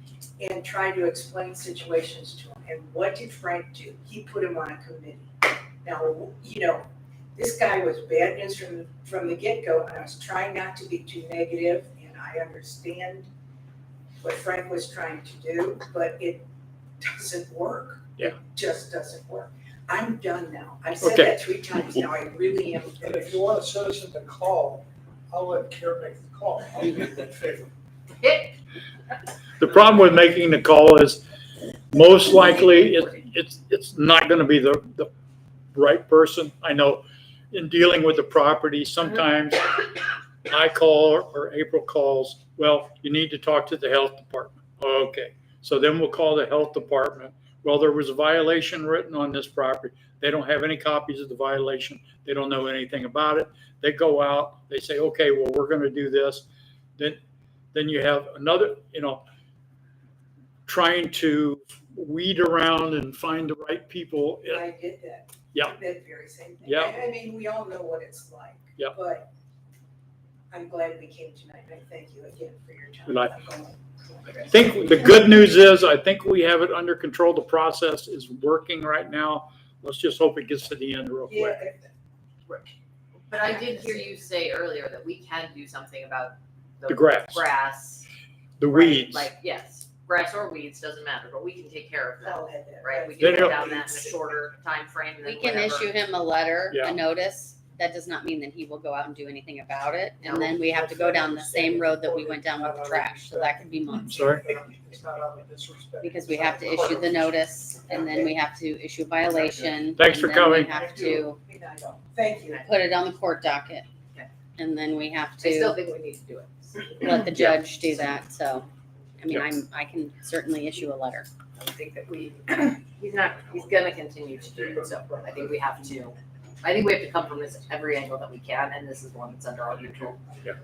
and trying to explain situations to him. And what did Frank do? He put him on a committee. Now, you know, this guy was bad news from, from the get-go, and I was trying not to be too negative, and I understand what Frank was trying to do, but it doesn't work. Yeah. It just doesn't work. I'm done now. I've said Okay. that three times now. I really am. And if you want a citizen to call, I'll let Karen make the call. I'll be in favor. The problem with making the call is most likely it, it's, it's not gonna be the, the right person. I know in dealing with the property, sometimes I call or April calls, well, you need to talk to the health department. Okay, so then we'll call the health department. Well, there was a violation written on this property. They don't have any copies of the violation. They don't know anything about it. They go out, they say, okay, well, we're gonna do this. Then, then you have another, you know, trying to weed around and find the right people. I did that. Yeah. That very same thing. Yeah. I I mean, we all know what it's like. Yeah. But I'm glad we came tonight, and I thank you again for your time. Good night. I'm going- I think the good news is, I think we have it under control. The process is working right now. Let's just hope it gets to the end real quick. Yeah, But I did hear you say earlier that we can do something about The grass. Grass. The right, weeds. Like, yes, grass or weeds, doesn't matter, but we can take care of that, I'll have that. right? We There can you go go. down that in a shorter timeframe than We can whatever. issue him a letter, Yeah. a notice. That does not mean that he will go out and do anything about it. No. And then we have to go down the same road that we went down with the trash. So that could be I'm months. sorry. It's not out of disrespect. Because we have to issue the notice and then we have to issue violation. Thanks for and then coming. We have to Good night, all. Thank you. put it on the court docket. Okay. And then we have I still to think we need to do it. let the Yeah. judge do that. So, I mean, Yeah. I'm, I can certainly issue a letter. I think that we, he's not, he's gonna continue to do it, so I think we have to. I think we have to come from this every angle that we can, and this is one that's under our control.